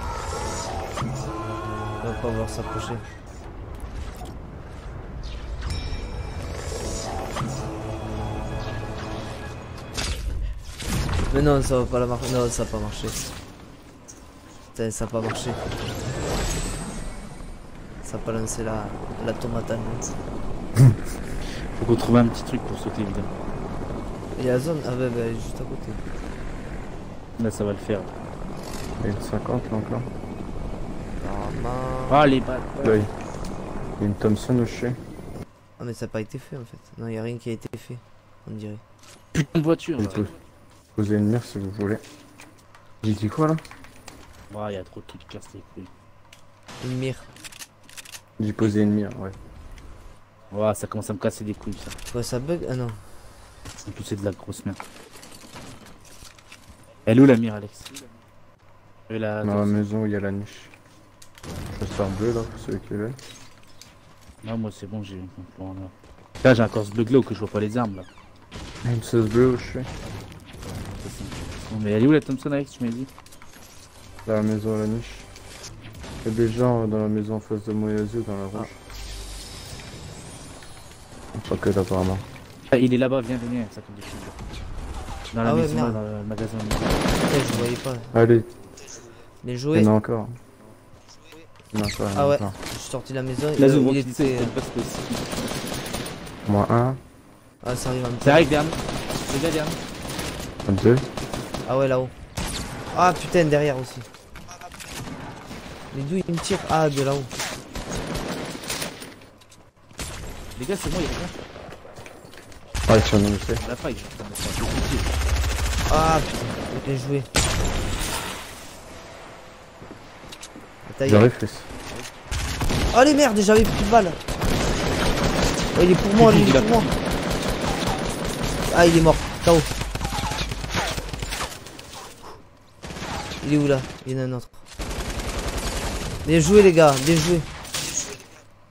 va pas pouvoir s'approcher. Mais non, ça va pas la marcher. Non, ça va pas marcher. Putain, ça va pas marché. Ça va pas lancer la, la tomate à. Faut qu'on trouve un petit truc pour sauter, évidemment. Il y a la zone Ah bah, bah, juste à côté. Là, ça va le faire. Il y a une 50 là encore. Normalement... Ah, les balles. Là, il y a une Thompson au chien. Ah mais ça n'a pas été fait en fait. Non, il n'y a rien qui a été fait, on dirait. Putain de voiture. Posé poser une mire si vous voulez. J'ai dit quoi là? Ah, il y a trop de trucs qui cassent les couilles. Une mire. J'ai posé une mire, ouais. Ouais, ça commence à me casser les couilles, ça. Quoi, ça bug Ah non. En plus, c'est de la grosse merde. Elle est où la mire, Alex? Dans la maison où il y a la niche. Chasseur bleu là, pour celui qui veut. Non, moi, c'est bon, j'ai un plan là. Là, j'ai encore ce bug là où que je vois pas les armes, là. Une 16 bleue. Ça, c'est- Bon, mais elle est où la Thompson, Alex, tu m'as dit? Dans la maison à la niche. Il y a des gens euh, dans la maison en face de moi et Azul dans la rouge. Pas que apparemment. Ah, il est là-bas, viens, viens, ça comme des. Dans la Ah ouais, maison, merde. dans le magasin. Putain, je voyais pas. Allez, Mais il joué. y en a encore. Il y en a encore, il y Ah ouais. Je suis sorti de la maison. Là, il- je vois il était... c'est. Moins un, Ah, ça arrive en même Ça arrive. Le gars, dernier. deux. Ah ouais, là-haut. Ah putain, derrière aussi. Mais d'où il me tire? Ah, de là-haut. Les gars, c'est bon, il y a rien. Ah, ils sont en effet. La faille. Ah putain, bien joué. J'arrive, fils. Allez merde, j'avais plus de balles. Oh, il est pour moi, lui, il est pour moi. Ah, il est mort. KO. Il est où là? Il y en a un autre. Bien joué les gars, bien joué.